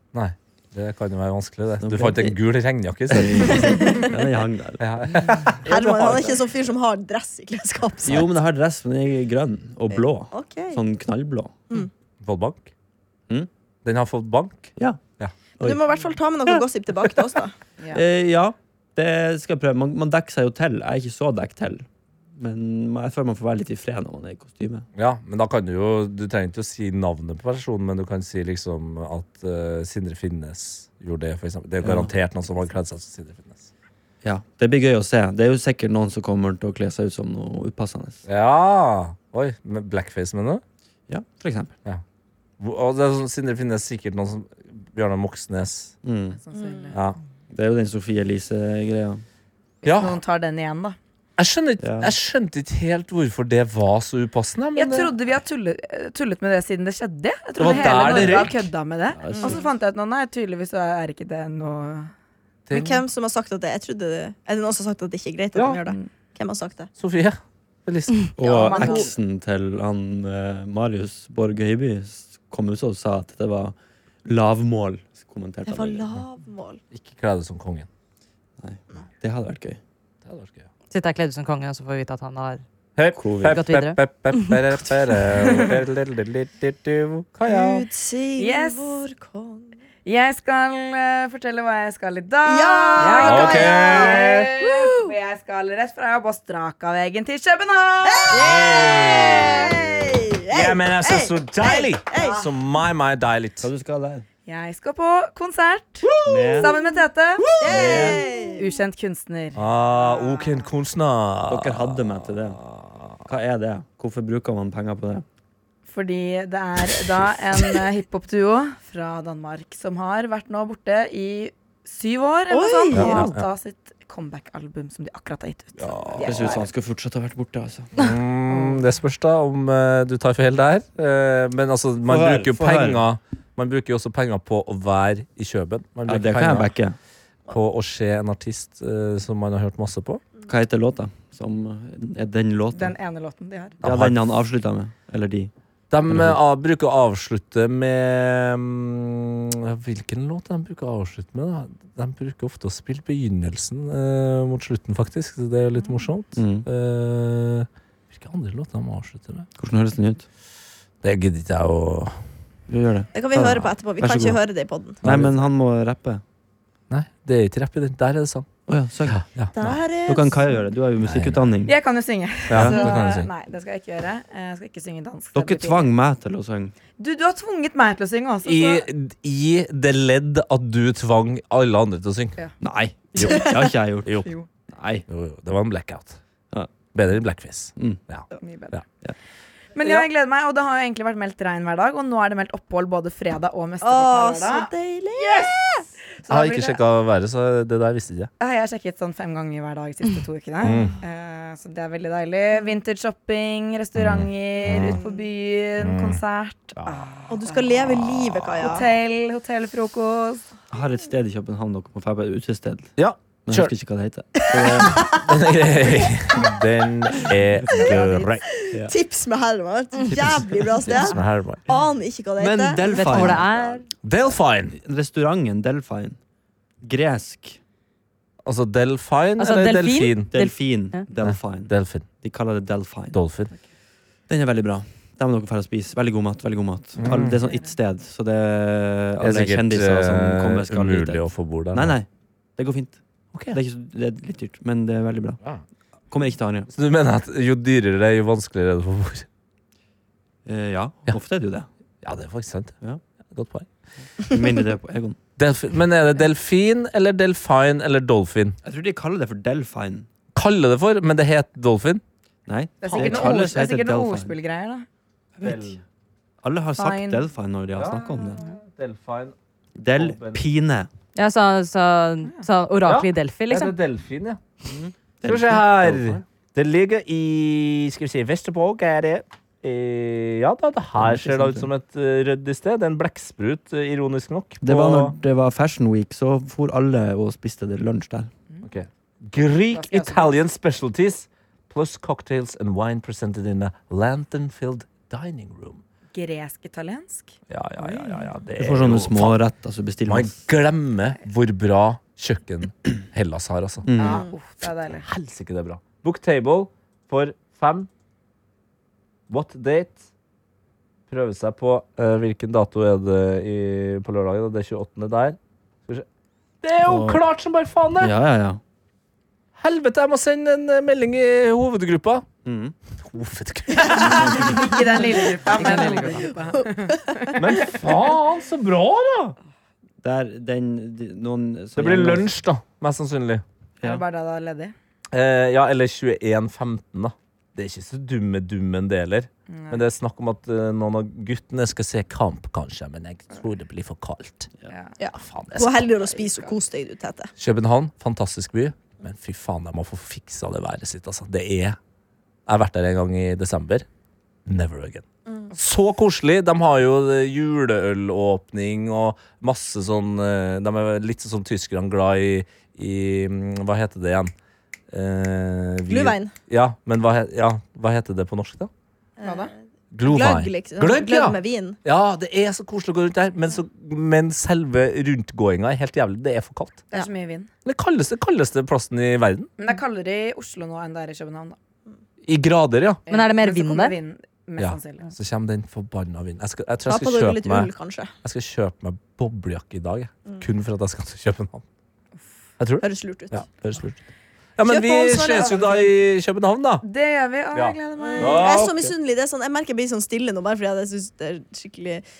Nei, det kan jo være vanskelig, det. Nå Du ble fant en det- gul regnjakke i stedet. Den hang der. Ja. Herman han er ikke en sånn fyr som har dress i klesskapet. Jo, men jeg har dress, men den er grønn og blå. Ok. Sånn knallblå. Fått bank? Mm. Den har fått bank? Ja. Men du må i hvert fall ta med noe gossip tilbake til oss, da. Ja. Eh, ja, det skal jeg prøve. Man, man dekker seg jo til. Jeg er ikke så dekket til. Men jeg føler man får være litt i fred når man er i kostyme. Ja, men da kan du jo Du trenger ikke å si navnet på personen, men du kan si liksom at eh, Sindre Finnes gjorde det, for eksempel. Det er jo Ja. garantert noen som har kledd seg som Sindre Finnes. Ja, Det blir gøy å se. Det er jo sikkert noen som kommer til å kle seg ut som noe upassende. Ja! Oi, med blackface, mener du? Ja, for eksempel. Hvor- Og det er sånn, Sindre Finnes sikkert noen som Bjørnar Moxnes. Mm. Sannsynlig. Ja. Det er jo den Sofie Elise-greia. ja. Noen tar den igjen, da. Jeg, skjønner ikke, Ja. jeg skjønte ikke helt hvorfor det var så upassende. Jeg Men det- trodde vi hadde tullet, eh, tullet med det siden det skjedde. Jeg var trodde hele der det Norge hadde røyk. kødda med det. Ja, jeg Og så fant jeg ut nå, nei, tydeligvis så er ikke det noe Men hvem som har sagt at det? Jeg trodde det Er det noen som har sagt at det ikke er greit at Ja. de gjør det? Hvem har sagt det? eh, Sofie. liksom Elise. Ja, Og men hun- eksen til han eh, Marius Borg Høiby s- kom ut og sa at det var lavmål. Så kommenterte Det var han det. lavmål. Ikke kle deg som kongen. Det hadde vært gøy. Det hadde vært gøy. ja. Sitter jeg kledd ut som kongen, og så får vi vite at han har Hep, Covid. hep, Gått hep, videre. hep, hep, hep, hep, hep. Kaja. Gud signe Yes. vår konge Jeg skal eh, fortelle hva jeg skal i dag. Ja, Jeg ok. skal- For Jeg skal rett fra jobb og straka veien til København. Hey, hey, Ja, men altså, så deilig! hey. Så my, my deilig. Hva du skal der? Jeg skal på konsert sammen med Tete. hey. Ukjent kunstner. Ah, ok, en kunstner. Dere hadde meg til det. Hva er det? Hvorfor bruker man penger på det? Fordi det er da en eh, hiphop-duo fra Danmark som har vært nå borte i syv år. Eller Oi! noe sånt. De Ja, har ja. da sitt comeback-album som de akkurat har gitt ut. De er Det ser ut som klare. han skal fortsette å ha vært borte. altså. Mm, det spørs da om eh, du tar feil der. Eh, men altså, man Få høre, bruker jo få høre. penger Man bruker jo også penger på å være i Kjøben. Man Ja, bruker det kan jeg penger backe. på å se en artist eh, som man har hørt masse på. Hva heter låta? Som eh, er den låta? Den ene låten de har. Ja, den han avslutta med. Eller de. De eh, av, bruker å avslutte med mm, Hvilken låt de bruker å avslutte med? da? De bruker ofte å spille begynnelsen eh, mot slutten, faktisk. Så det er jo litt morsomt. Mm. Eh, hvilke andre låter de avslutter med? Hvordan høres den ut? Det gidder ikke jeg å Du gjør det. Det kan vi høre på etterpå. Vi Vær så kan ikke god. høre det i poden. Nei, men han må rappe. Nei, det er ikke rapp i den. Der er det sang. Å ja, søk. Ja. Da kan Kaja gjøre det. Du har jo musikkutdanning. Jeg kan jo synge. Ja, så det kan jeg si. nei, det skal jeg ikke gjøre. Eh, Jeg skal ikke synge dansk. Det blir Dere tvang meg til å synge. pinlig. Du, du har tvunget meg til å synge også. I, Så. I det ledd at du tvang alle andre til å synge. Nei. Jo, det har ikke jeg gjort. Jo. Nei. Jo, jo, det var en blackout. Ja. Bedre enn blackface. Mm. Ja. Mye bedre. Ja. Men ja, jeg gleder meg, og det har jo egentlig vært meldt regn hver dag. Og nå er det meldt opphold både fredag og Å, mesteparten av så lørdag. deilig! Yes! Jeg Så da har blir ikke det- sjekka været, så det der visste ikke jeg. Ja, Jeg har sjekket sånn fem ganger hver dag de siste to ukene. Eh, så det er veldig deilig. Vintage-shopping, restauranter, ut på byen, konsert. Ah, Og du skal leve livet, Kaja. Hotell, hotellfrokost. Jeg har et sted i København dere må dra på. Et utested. Ja, Men jeg Sure. husker ikke hva det heter. Den er grei. Tips med Herman. Et Jævlig bra sted. Aner ikke hva det Men heter. Vet du Delfine. hvor det er? Delfine. Restauranten Delfine. Gresk. Altså delfine Altså, eller delfin? delfin? Delfin. Ja. Delfine. Delfin. De kaller det Delfine. Dolphin. Den er veldig bra. Der må dere dra og spise. Veldig god mat. veldig god mat. Alle- Det er sånn ett-sted, så det Mm. Det er er alle sikkert kjendiser som kommer eh, skal dit. umulig å få bord der. Nei, nei. Det går fint. Det, er ikke, så- det er litt dyrt, men det er veldig bra. Ja. Kommer ikke til Arne. Så du mener at jo dyrere det er, jo vanskeligere er det å få bord? Eh, ja, Ja. ofte er det jo det. Ja, det er faktisk sant. Ja. Godt poeng. Med Mindre det er på Egon. Delfin. Men er det delfin eller delfine eller dolphin? Jeg tror de kaller det for Delfine. Kalle det for, men det het dolphin. Nei, Det er sikkert noen, ord, kalles- det er sikkert noen Delfine. ordspillgreier, da. Jeg vet. Alle har sagt Fine. Delfine når de har snakket om det. Delfine. Delpine. Jeg sa, sa, sa oraklet i Delphi, Er liksom. det delfin, ja? Skal vi se her. Delfine. Det ligger i Skal vi si Vesterborg, er det Eh, Ja da, det her ser da ut som et eh, ryddig sted. En blekksprut, eh, ironisk nok. Det var på- når det var Fashion Week, så for alle og spiste det lunsj der. Greek Italian specialties plus cocktails and wine presented in a lantern-filled dining room. Gresk-italiensk. Ja, ja, ja. ja, ja. Det Du får sånne små retter som bestiller Man man. glemmer hvor bra kjøkken Hellas har, altså. Mm. Ja, uff, det er deilig. Helsike, det er bra. Book table for fem. What date? Prøve seg på eh, hvilken dato er det i, på lørdagen. Det er 28. der. Skal vi se. Det er jo Og- klart som bare faen, det! Ja, ja, ja. Helvete, jeg må sende en eh, melding i hovedgruppa. Mm. Hovedgruppa? Ikke den lille gruppa, men den lille gruppa. Men faen, så bra, da! Der, den, de, noen, Det blir lunsj, da. Mest sannsynlig. Er det bare da det er ledig? Eh, ja, eller 21.15, da. Det er ikke så dumme dummen det heller. Men det er snakk om at eh, noen av guttene skal se kamp, kanskje. Men jeg tror det blir for kaldt. Ja. Ja. Faen, jeg Gå skal. heller og spis og kos deg, du, Tete. København, fantastisk by. Men fy faen, de må få fiksa det været sitt. Altså. Det er Jeg har vært der en gang i desember. Never again. Så koselig! De har jo eh, juleølåpning og masse sånn eh, De er litt sånn som tyskerne glad i, i mm, Hva heter det igjen? Eh, vi- Gluvein. ja, men hva, he- ja, hva heter det på norsk, da? Hva da? Eh, Gløgg, Glovein. liksom. Gløgg, ja. Gløgg med vin. ja, det er så koselig å gå rundt der, men, så, men selve rundtgåinga er helt jævlig. Det er for kaldt. Det er så mye vind. Den kaldeste, kaldeste plassen i verden. Men det er kaldere i Oslo nå enn det er i København. Da. I grader, ja. Men er det mer så vind kommer der? vind, Mest Ja. sannsynlig. Så kommer den forbanna vinden. Jeg, skal, jeg tror Ta jeg på skal, dere kjøpe litt meg, ull, Mm. kanskje. jeg skal kjøpe meg boblejakke i dag, jeg. kun for at jeg skal til København. Jeg tror det. Høres lurt ut. Ja, høres lurt ut. Ja, men Kjøp vi på Holmsland, ses jo da. da i København, da. Det gjør vi. Å, Ja. jeg gleder meg. Ja. Jeg er så ok. misunnelig. Det er sånn, jeg merker jeg blir sånn stille nå, bare fordi at jeg synes det er skikkelig